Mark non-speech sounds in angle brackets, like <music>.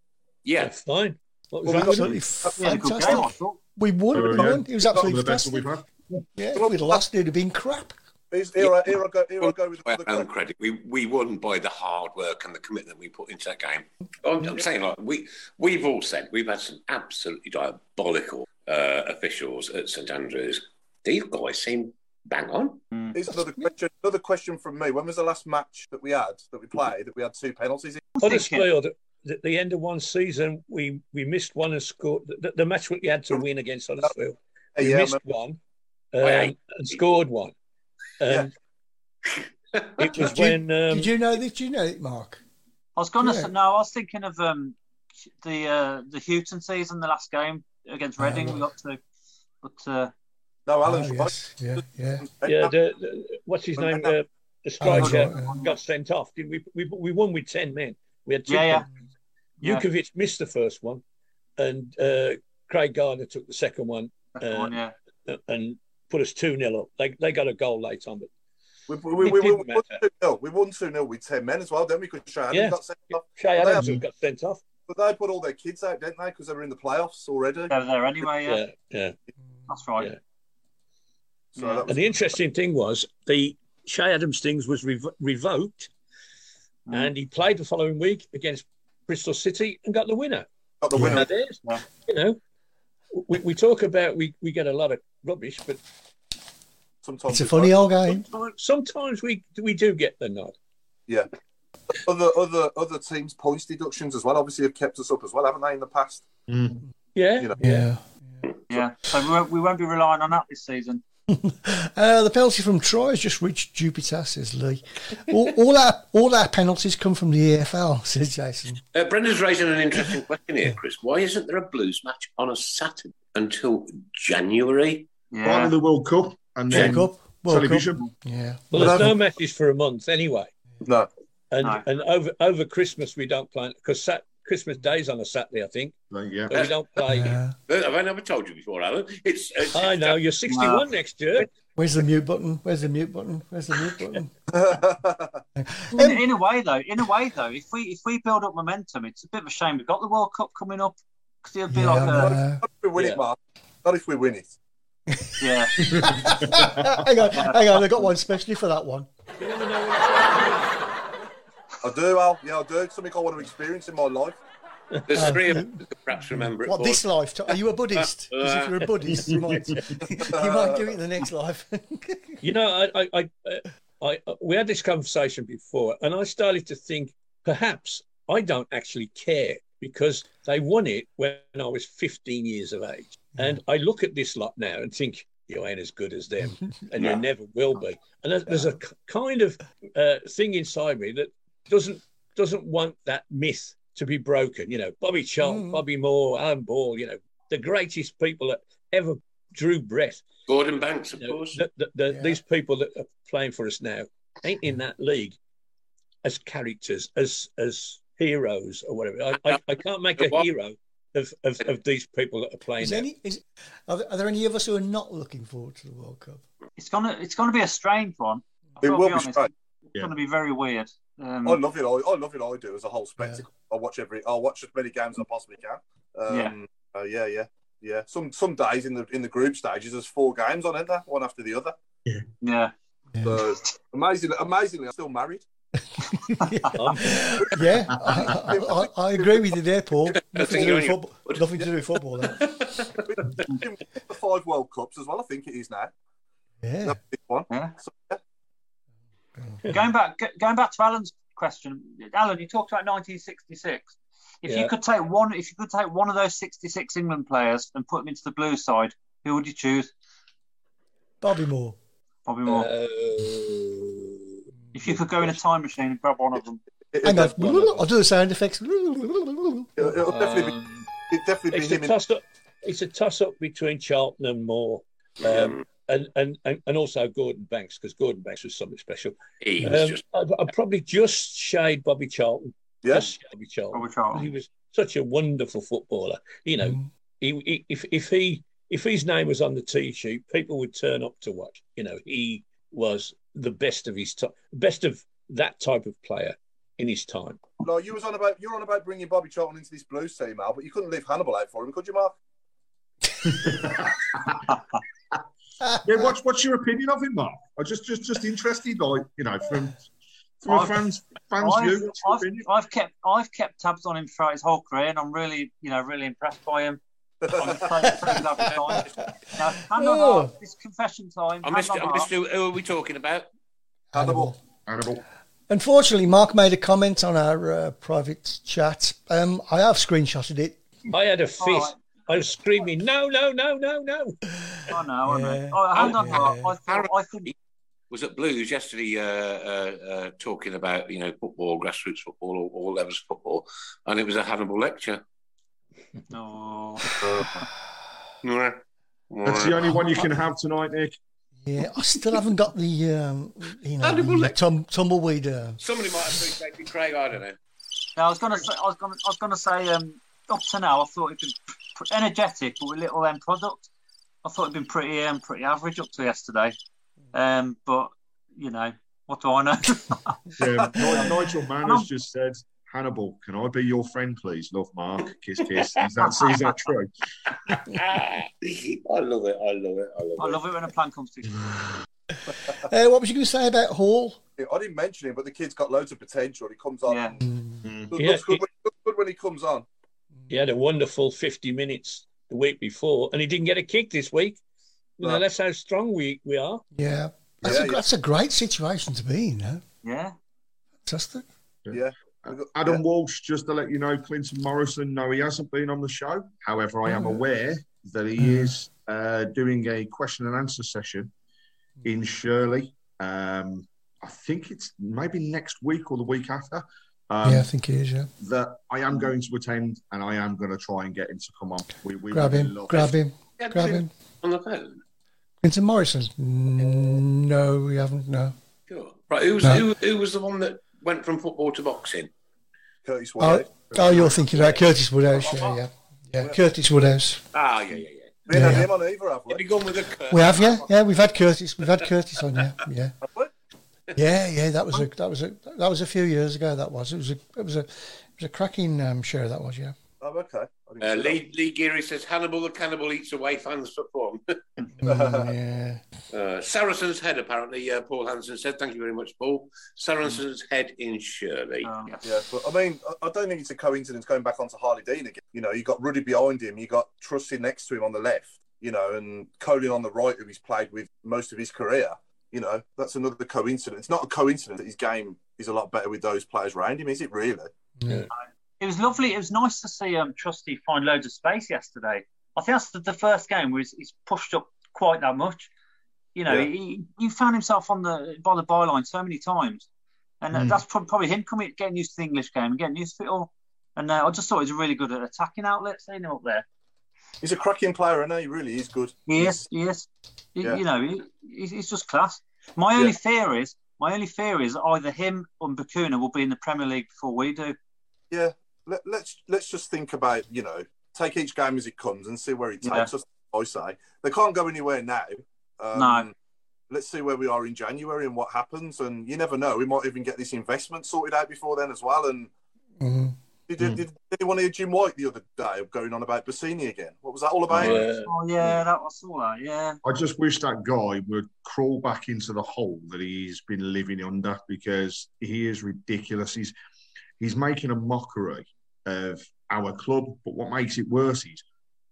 Yeah, fine. What was that? Absolutely fantastic. We won. Yeah. we won. It was absolutely Not the best fantastic. we've had. Yeah, if we'd lost, it'd have been crap. Here's- Here, I, here I go. Here I go with Well, another and game. credit, we, we won by the hard work and the commitment we put into that game. I'm, I'm saying like we we've all said we've had some absolutely diabolical uh, officials at St Andrews. These guys seem bang on. Here's another question. Another question from me. When was the last match that we had that we played that we had two penalties? in? Huddersfield, at the end of one season, we, we missed one and scored the, the match we had to win against Huddersfield. We Yeah, I missed one um, and scored one. Um, It <laughs> was Did you- when um, Did you know this? Did you know it, Mark? I was going to Yeah. say, no, I was thinking of um, the uh, the Houghton season, the last game Ah, against Reading we got to. But uh, no, Alan's Yeah, Oh, yeah. yeah, the, the, what's his name? Uh, the Alan striker Shearer. got sent off. Did we, we? We won with ten men. We had two. Yeah, yeah. penalties. Yeah. Jukovic missed the first one, and uh, Craig Gardner took the second one, uh, one, yeah. and put us two 0 up. They they got a goal late on, but We, we, It we, we, didn't won matter. two 0 We won two 0 with ten men as well. Then we could Shay Adams Yeah. got sent off. Shay But they Adams had- got sent off. But they put all their kids out, didn't they? Because they were in the playoffs already. They were there anyway, yeah. Yeah, yeah. That's right. Yeah. So that And was, the interesting thing was the Shay Adams things was revo- revoked, Mm. and he played the following week against Bristol City and got the winner. got the winner. Now there's- you know, we, we talk about we, we get a lot of rubbish, but Sometimes It's a funny old game. sometimes, sometimes we we do get the nod. Yeah. Other other other teams' points deductions as well. Obviously, have kept us up as well, haven't they? In the past, Yeah, you know. Yeah. Yeah. So we won't, we won't be relying on that this season. Uh, the penalty from Troy has just reached Jupiter, says Lee. All, all our all our penalties come from the E EFL, says Jason. Uh, Brendan's raising an interesting question here, Chris. Why isn't there a Blues match on a Saturday until January? Finally, Yeah. the World Cup <laughs> and then Check up, World television. Cup. Yeah. well, there's no matches for a month anyway, No, and No. and over over Christmas we don't play because sat, Christmas Day's on a Saturday, I think, Like, yeah. but we don't play. Yeah. Look, I've never told you before, Alan. It's, it's I know you're 61 Wow. next year. Where's the mute button? Where's the mute button? Where's the mute button? Um, In, in a way, though, in a way, though, if we if we build up momentum, it's a bit of a shame we've got the World Cup coming up because it'll be Yeah, like, a, I not if we win Yeah. it, Mark. Not if we win it. yeah, know. <laughs> <laughs> hang on, hang on. I got one specially for that one. I do, Al. Yeah, I do. It's something I want to experience in my life. There's three of us who could perhaps remember it. Uh, What for this us. life? Are you a <laughs> Buddhist? 'Cause if you're a Buddhist, you might you might do it in the next <laughs> life. You know, I, I, I, I, we had this conversation before, and I started to think perhaps I don't actually care because they won it when I was 15 years of age, and I look at this lot now and think you ain't as good as them, and you never will be. And there's, there's a k- kind of uh, thing inside me that doesn't doesn't want that myth to be broken. You know, Bobby Charlton, Bobby Moore, Alan Ball. You know, the greatest people that ever drew breath Gordon Banks, of you know, course. the, the, the, Yeah. these people that are playing for us now ain't in that league as characters, as as heroes or whatever. I, I, I can't make a hero of, of, of these people that are playing Is now. any, is, are, there, are there any of us who are not looking forward to the World Cup? it's gonna it's gonna be a strange one. It I'll will be be honest. strange. It's gonna be very weird. Um, I love it. I, I love it. I do as a whole spectacle. I watch every. I watch as many games as I possibly can. Um, yeah. yeah. Yeah. Yeah. Some some days in the in the group stages, there's four games on, isn't there? One after the other. yeah. So amazingly, amazingly, I'm still married. <laughs> yeah, I, I, I agree with you there, <laughs> Paul. Nothing to do with you're- football. Nothing to do with football. Then. the five World Cups as well. I think it is now. Yeah. That's the big one. Yeah. So, yeah. <laughs> going back go- going back to Alan's question, Alan, you talked about 1966. If Yeah. you could take one, if you could take one of those 66 England players and put them into the blue side, who would you choose? Bobby Moore. Bobby Moore. if you could go in a time machine and grab one of them, It, Hang on. will I'll do the sound effects. Uh, definitely be. Um, It'd definitely be it's a him. In, toss up. It's a toss up between Charlton and Moore, um, and, and and and also Gordon Banks because Gordon Banks was something special. He was Um, just I, I probably just shade Bobby Charlton. yeah. Just Bobby Charlton. Robert Charlton. Mm. He was such a wonderful footballer. You know, he, he, if if he if his name was on the T sheet, people would turn up to watch. You know, he was the best of his time, best of that type of player in his time. No, you was on about you're on about bringing Bobby Charlton into this Blues team, Al, but you couldn't leave Hannibal out for him, could you, Mark? yeah, what's what's your opinion of him, Mark? I just just just interested, like you know, from from a I've- fans fans I've, view. what's your I've, opinion? I've kept I've kept tabs on him throughout his whole career, and I'm really you know really impressed by <laughs> him. I'm so- so glad we signed him. Now, hand on Oh. heart, it's confession time. I missed, hand on I missed heart. who, who are we talking about? Hannibal. Hannibal. Unfortunately, Mark made a comment on our uh, private chat. Um, I have screenshotted it. I had a fist. right. I was screaming, "No, no, no, no, no!" I know, I know. Yeah. Oh, hand on Yeah. heart. I, thought, I think was at Blues yesterday, uh, uh, uh, talking about you know football, grassroots football, all, all levels of football, and it was a Hannibal lecture. <sighs> no. That's the only one you can have tonight, Nick. Yeah, I still haven't got the um, you know Hannibal the Lecter. tum- tumbleweed. Uh, Somebody might have been taking Craig. I don't know. No, I was gonna say, I was gonna, I was gonna say, um, up to now, I thought it'd been pr- pr- energetic, but with little end product. I thought it'd been pretty, um, pretty average up to yesterday. Um, but you know, what do I know? <laughs> Yeah, <laughs> Ni- Nigel Mann has just said, Hannibal, can I be your friend, please? Love, Mark. Kiss, kiss. Is that, is that true? I love it. <laughs> I love it. I love it. I love it when a plan <sighs> comes to. uh, what was you going to say about Hall? I didn't mention him, but the kid's got loads of potential. He comes on. Yeah. Looks, Yeah, good when, looks good when he comes on. He had a wonderful 50 minutes the week before, and he didn't get a kick this week. You know, No. that's how strong we, we are. Yeah, that's, Yeah, a, yeah. that's a great situation to be in. Huh? Yeah. Fantastic. Yeah. Uh, Adam Walsh, just to let you know, Clinton Morrison, no, he hasn't been on the show. However, I Mm. am aware that he is uh, doing a question and answer session in Shirley. Um, I think it's maybe next week or the week after. Um, yeah, I think it is. Yeah, That I am going to attend and I am going to try and get him to come on. We, we grab would him, love- grab him, Yeah, grab Clint- him. on the phone. Clinton Morrison. Mm, No, we haven't. No. Sure. Right. Who was No. who, who was the one that went from football to boxing? Curtis Oh, Wade. oh, you're thinking about Curtis Woodhouse. Yeah, yeah, yeah. Curtis Woodhouse. Ah, yeah, yeah, yeah. we ain't had yeah. him on either, have Have you we? gone with a curve? We have, yeah, yeah. We've had Curtis. We've had Curtis on, yeah, yeah, yeah, yeah. That was a that was a that was a few years ago. That was it was a it was a it was a cracking um, show. That was, yeah. Oh, okay. I didn't Uh, see that. Lee, Lee Geary says Hannibal the Cannibal eats away fans for fun. <laughs> Mm, yeah. Uh, Saracen's Head, apparently, uh, Paul Hansen said. Thank you very much, Paul. Saracen's Head in Shirley. Um, Yeah, but I mean, I- I don't think it's a coincidence going back onto Harley Dean again. You know, you got Ruddy behind him, you got Trusty next to him on the left, you know, and Colin on the right, who he's played with most of his career. You know, that's another coincidence. It's not a coincidence that his game is a lot better with those players around him, is it really? It was lovely. It was nice to see um, Trusty find loads of space yesterday. I think that's the, the first game where he's, he's pushed up quite that much. You know, Yeah. he, he found himself on the by the byline so many times, and Hmm. Mm. that's prob- probably him coming getting used to the English game, and getting used to it all. And uh, I just thought he was really good at attacking outlets. Seeing him up there, He's a cracking player, and he really is good. he is, he is. He- Yeah. You know, he, he's- he's just class. My only fear is, my only fear is either him or Bakuna will be in the Premier League before we do. Yeah, let, let's let's just think about you know take each game as it comes and see where it takes Yeah. us. I say they can't go anywhere now. Um, No. Let's see where we are in January and what happens. And you never know, we might even get this investment sorted out before then as well. And Mm. did, did, did anyone hear Jim White the other day going on about Bassini again? What was that all about? Uh, Oh yeah, that I saw that. Yeah. I just wish that guy would crawl back into the hole that he's been living under because he is ridiculous. He's he's making a mockery of our club. But what makes it worse is